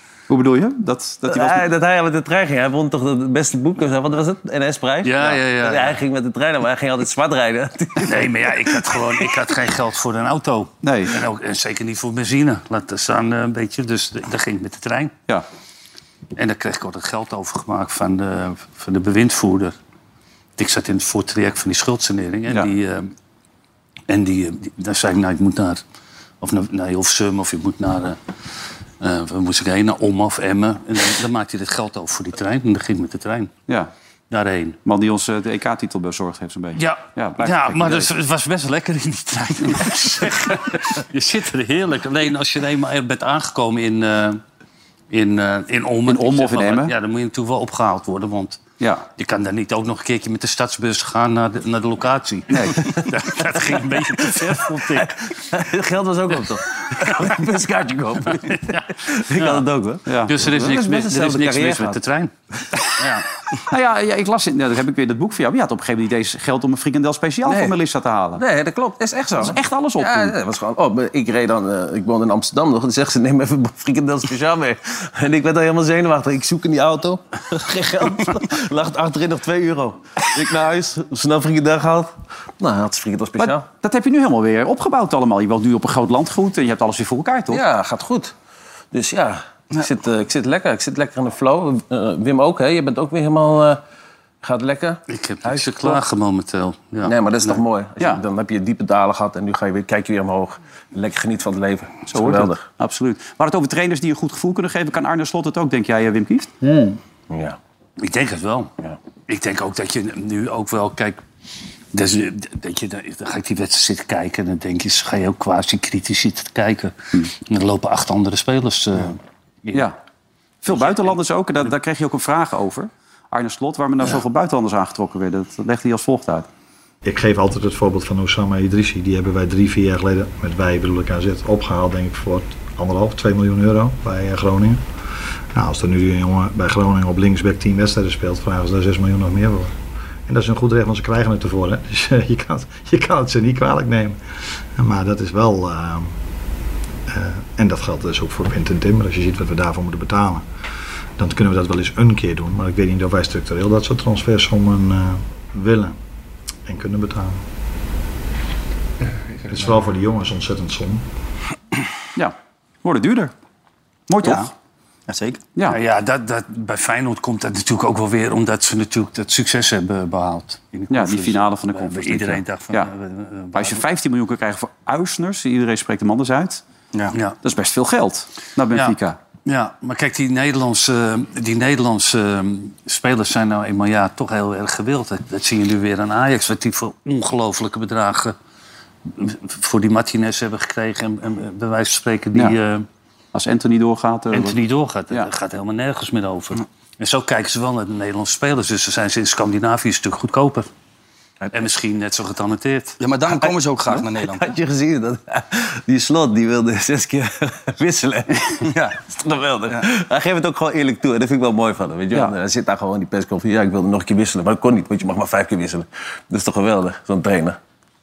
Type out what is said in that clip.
Hoe bedoel je? Dat, dat hij was... Hij- dat hij met de trein ging. Hij won toch het beste boek of zo. Wat was het? NS-prijs? Ja, ja, ja, ja. Hij ging met de trein, maar hij ging altijd zwart rijden. Nee, maar ja, ik had gewoon ik had geen geld voor een auto. Nee. En, ook, en zeker niet voor benzine. Laat dat staan eh, een beetje. Dus de- dan ging ik met de trein. Ja. En daar kreeg ik ook het geld overgemaakt van de, van de bewindvoerder. Ik zat in het voortraject van die schuldsanering. En, Ja. die, eh, en die, eh, die- daar zei ik, nou, ik moet naar... Of naar, naar Hilversum, of je moet naar... eh eh, waar moest ik heen? Naar Om of Emmen. En dan, dan maakte hij het geld over voor die trein. En dan ging ik met de trein ja, daarheen. man die ons eh, de EK-titel bezorgd heeft zo'n beetje. Ja, Ja, ja, blijft een gek maar idee. dus, het was best lekker in die trein. moet ik zeggen. je zit er heerlijk. Alleen als je er eenmaal bent aangekomen in, eh in, eh in Ommen... In Ommen ik zeg of in maar, Emmen? Ja, dan moet je natuurlijk wel opgehaald worden. Want Ja. je kan daar niet ook nog een keertje met de stadsbus gaan naar de, naar de locatie. Nee. dat, dat ging een beetje te ver, vond ik. Het geld was ook op, toch? kan ik een buskaartje kopen. Ik had het ook, hoor. Ja. Dus er is Dat niks best mis, er is eenzelfde niks carrière mis met gehad. de trein. Nou ja, ja, ik las in, nou, dan heb ik weer dat boek van jou. Maar je had op een gegeven moment niet eens geld om een frikandel speciaal Nee. voor Melissa te halen. Nee, dat klopt. Is echt zo. Dat is echt alles op Ja, toen. dat was gewoon op. Ik reed dan, eh, ik woonde in Amsterdam nog. En zegt ze, neem even een frikandel speciaal mee. En ik werd al helemaal zenuwachtig. Ik zoek in die auto. Geen geld. Lag het achterin nog 2 euro. Ik naar huis. Snel frikandel gehaald. Nou, had ze frikandel Maar speciaal. dat heb je nu helemaal weer opgebouwd allemaal. Je woont nu op een groot landgoed en je hebt alles weer voor elkaar, toch? Ja, gaat goed. Dus ja, ik, zit, eh, ik zit lekker. Ik zit lekker in de flow. Eh, Wim ook, hè? Je bent ook weer helemaal... eh, gaat lekker. Ik heb Hij is niks te top. klagen momenteel. Ja. Nee, maar dat is toch mooi? Als je- Ja. dan heb je diepe dalen gehad en nu ga je weer, kijk je weer omhoog. Lekker geniet van het leven. Dat is Zo hoort het. geweldig. Absoluut. Maar het over trainers die een goed gevoel kunnen geven, kan Arne Slot het ook, denk jij, eh, Wim Kieft? Ja. Ik denk het wel. Ja. Ik denk ook dat je nu ook wel, kijk, dat is- dat je, dan ga ik die wedstrijd zitten kijken en dan denk je, ga je ook quasi kritisch zitten te kijken. En er lopen acht andere spelers. eh, in. Hm. Ja. Dus- Veel buitenlanders ook. en Daar, daar kreeg je ook een vraag over. Arne Slot, waarom er nou zoveel buitenlanders aangetrokken werden. Dat legde hij als volgt uit. Ik geef altijd het voorbeeld van Osama Idrissi. Die hebben wij drie, vier jaar geleden, met wij bedoel ik AZ, opgehaald denk ik voor anderhalf, twee miljoen euro bij eh, Groningen. Nou, als er nu een jongen bij Groningen op linksback tien wedstrijden speelt, vragen ze daar zes miljoen nog meer voor. En dat is een goed recht, want ze krijgen het ervoor. Hè? Dus eh, je, kan, het- je kan het ze niet kwalijk nemen. Maar dat is wel... eh, eh, en dat geldt dus ook voor Quinten Timber. Als je ziet wat we daarvoor moeten betalen, dan kunnen we dat wel eens een keer doen. Maar ik weet niet of wij structureel dat soort transfersommen eh, willen en kunnen betalen. Het is vooral voor de jongens ontzettend zonde. Ja, worden duurder. Mooi toch? Ja. Jazeker. Ja. Nou ja, dat, dat, bij Feyenoord komt dat natuurlijk ook wel weer omdat ze natuurlijk dat succes hebben behaald. in de Ja, die conference. finale van de Waar- waar conference. Iedereen ja. dacht van... Ja. eh, we- we- we- Maar als je 15 miljoen kan krijgen voor Uisners, iedereen spreekt hem anders uit. Ja. ja. Dat is best veel geld naar Benfica. Ja, maar kijk, die Nederlandse, eh, die Nederlandse ehm, spelers zijn nou eenmaal ja, toch heel erg gewild. Dat, dat zie je nu weer aan Ajax, wat die voor ongelofelijke bedragen voor die Martinez hebben gekregen. En, en bij wijze van spreken die Ja. eh, Als Anthony doorgaat. eh, Anthony doorgaat. Ja. Hm. Daar gaat helemaal nergens meer over. En zo kijken ze wel naar de Nederlandse spelers. Dus dan zijn ze in Scandinavië een stuk goedkoper. En misschien net zo getalenteerd. Ja, maar daarom komen ze ook graag naar Nederland. Had je gezien dat die slot die wilde zes keer wisselen? Ja, dat is toch geweldig. Hij geeft het ook gewoon eerlijk toe. En dat vind ik wel mooi van hem. Weet je? wel. Ja. Hij zit daar gewoon in die persconferentie. Ja, ik wilde nog een keer wisselen. Maar dat kon niet, want je mag maar vijf keer wisselen. Dat is toch geweldig, zo'n trainer.